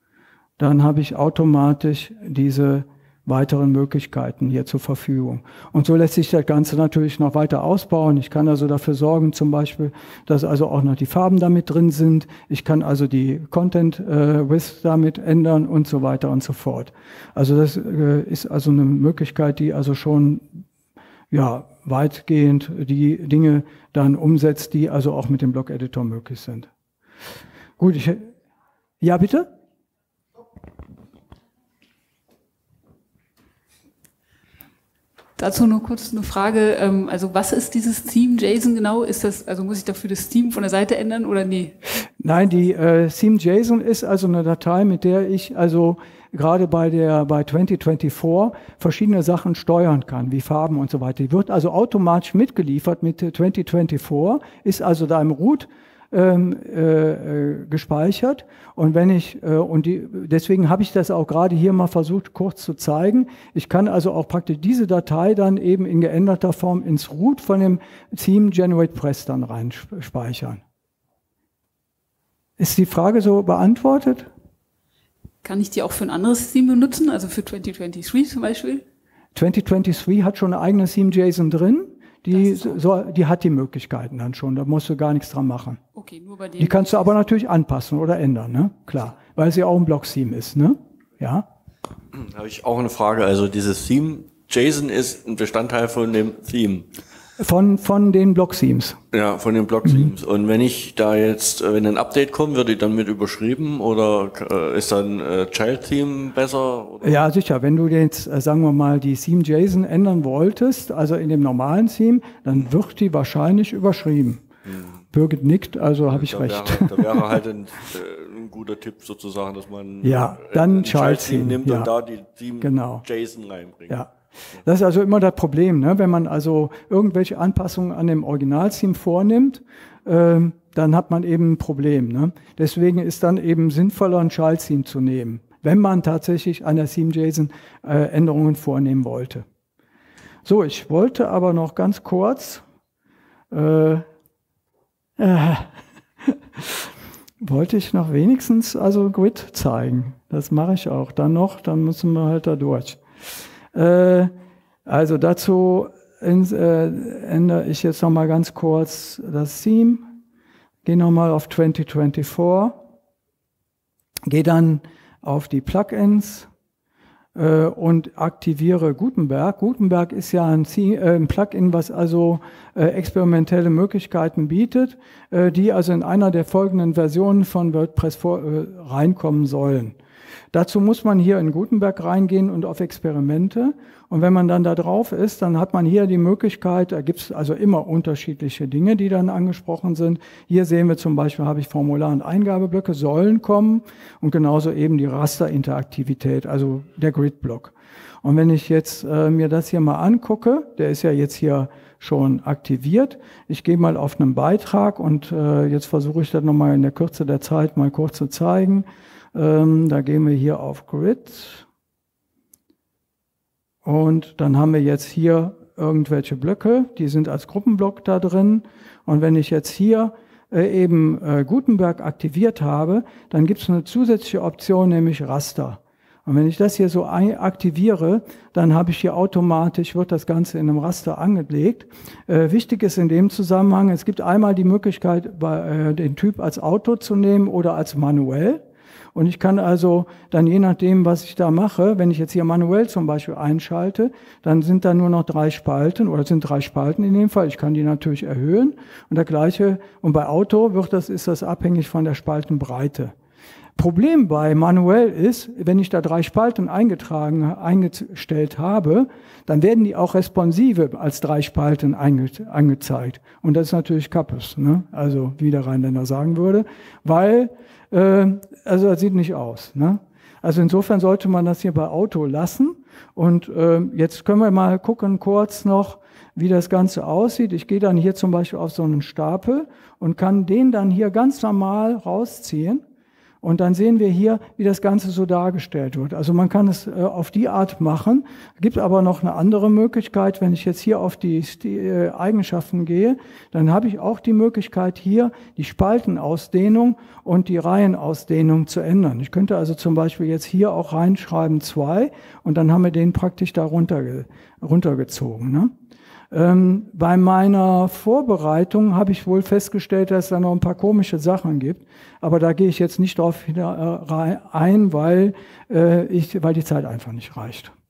dann habe ich automatisch diese weiteren Möglichkeiten hier zur Verfügung. Und so lässt sich das Ganze natürlich noch weiter ausbauen. Ich kann also dafür sorgen, zum Beispiel, dass also auch noch die Farben damit drin sind. Ich kann also die Content äh, Width damit ändern und so weiter und so fort. Also das äh, ist also eine Möglichkeit, die also schon ja weitgehend die Dinge dann umsetzt, die also auch mit dem Blog-Editor möglich sind. Gut, ich ja bitte. Dazu nur kurz eine Frage. Ähm, also was ist dieses Theme JSON genau? Ist das, also muss ich dafür das Theme von der Seite ändern oder nee? Nein, die äh, Theme JSON ist also eine Datei, mit der ich also gerade bei der bei 2024 verschiedene Sachen steuern kann, wie Farben und so weiter. Die wird also automatisch mitgeliefert mit 2024, ist also da im Root ähm, äh, äh, gespeichert. Und wenn ich, äh, und die, deswegen habe ich das auch gerade hier mal versucht, kurz zu zeigen. Ich kann also auch praktisch diese Datei dann eben in geänderter Form ins Root von dem Theme Generate Press dann reinspeichern. Ist die Frage so beantwortet? Kann ich die auch für ein anderes Theme benutzen, also für 2023 zum Beispiel? 2023 hat schon eine eigene Theme-JSON drin. Die, so, die hat die Möglichkeiten dann schon, da musst du gar nichts dran machen. Okay, nur bei Die kannst du aber natürlich anpassen oder ändern, ne? Klar, weil sie auch ein Block-Theme ist, ne? Ja. Habe ich auch eine Frage. Also dieses Theme, JSON ist ein Bestandteil von dem Theme. Von, von den Block-Themes. Ja, von den Block-Themes. Mhm. Und wenn ich da jetzt, äh, wenn ein Update kommt, wird die dann mit überschrieben oder äh, ist dann äh, Child-Theme besser? Oder? Ja, sicher. Wenn du jetzt, äh, sagen wir mal, die Theme-JSON ändern wolltest, also in dem normalen Theme, dann wird die wahrscheinlich überschrieben. Mhm. Birgit nickt, also habe ich da recht. Wäre, da wäre halt ein, äh, ein, guter Tipp sozusagen, dass man ja, dann Child-Theme nimmt ja. und da die Theme-JSON genau. reinbringt. Ja. Das ist also immer das Problem, ne? wenn man also irgendwelche Anpassungen an dem Originaltheme vornimmt, ähm, dann hat man eben ein Problem. Ne? Deswegen ist dann eben sinnvoller, ein Child-Theme zu nehmen, wenn man tatsächlich an der Theme-JSON äh, Änderungen vornehmen wollte. So, ich wollte aber noch ganz kurz äh, äh, wollte ich noch wenigstens also Grid zeigen. Das mache ich auch dann noch, dann müssen wir halt da durch. Äh, also dazu in, äh, ändere ich jetzt nochmal ganz kurz das Theme. Gehe nochmal auf 2024. Gehe dann auf die Plugins. äh, und aktiviere Gutenberg. Gutenberg ist ja ein, äh, ein Plugin, was also äh, experimentelle Möglichkeiten bietet, äh, die also in einer der folgenden Versionen von WordPress vor, äh, reinkommen sollen. Dazu muss man hier in Gutenberg reingehen und auf Experimente. Und wenn man dann da drauf ist, dann hat man hier die Möglichkeit, da gibt es also immer unterschiedliche Dinge, die dann angesprochen sind. Hier sehen wir zum Beispiel, habe ich Formular- und Eingabeblöcke, sollen kommen und genauso eben die Rasterinteraktivität, also der Gridblock. Und wenn ich jetzt äh, mir das hier mal angucke, der ist ja jetzt hier schon aktiviert. Ich gehe mal auf einen Beitrag und äh, jetzt versuche ich das nochmal in der Kürze der Zeit mal kurz zu zeigen. Ähm, da gehen wir hier auf Grid. Und dann haben wir jetzt hier irgendwelche Blöcke, die sind als Gruppenblock da drin. Und wenn ich jetzt hier äh, eben äh, Gutenberg aktiviert habe, dann gibt es eine zusätzliche Option, nämlich Raster. Und wenn ich das hier so aktiviere, dann habe ich hier automatisch, wird das Ganze in einem Raster angelegt. Äh, wichtig ist in dem Zusammenhang, es gibt einmal die Möglichkeit, bei, äh, den Typ als Auto zu nehmen oder als manuell. Und ich kann also dann je nachdem, was ich da mache, wenn ich jetzt hier manuell zum Beispiel einschalte, dann sind da nur noch drei Spalten oder sind drei Spalten in dem Fall. Ich kann die natürlich erhöhen und der gleiche. Und bei Auto wird das, ist das abhängig von der Spaltenbreite. Problem bei manuell ist, wenn ich da drei Spalten eingetragen, eingestellt habe, dann werden die auch responsive als drei Spalten einge, angezeigt. Und das ist natürlich Kappes, ne? also wie der Rheinländer sagen würde, weil also das sieht nicht aus. Ne? Also insofern sollte man das hier bei Auto lassen. Und äh, jetzt können wir mal gucken kurz noch, wie das Ganze aussieht. Ich gehe dann hier zum Beispiel auf so einen Stapel und kann den dann hier ganz normal rausziehen. Und dann sehen wir hier, wie das Ganze so dargestellt wird. Also man kann es äh, auf die Art machen. Gibt aber noch eine andere Möglichkeit. Wenn ich jetzt hier auf die, äh, Eigenschaften gehe, dann habe ich auch die Möglichkeit, hier die Spaltenausdehnung und die Reihenausdehnung zu ändern. Ich könnte also zum Beispiel jetzt hier auch reinschreiben zwei und dann haben wir den praktisch da runter, runtergezogen. Ne? Ähm, bei meiner Vorbereitung habe ich wohl festgestellt, dass es da noch ein paar komische Sachen gibt. Aber da gehe ich jetzt nicht drauf äh, ein, weil, äh, ich, weil die Zeit einfach nicht reicht.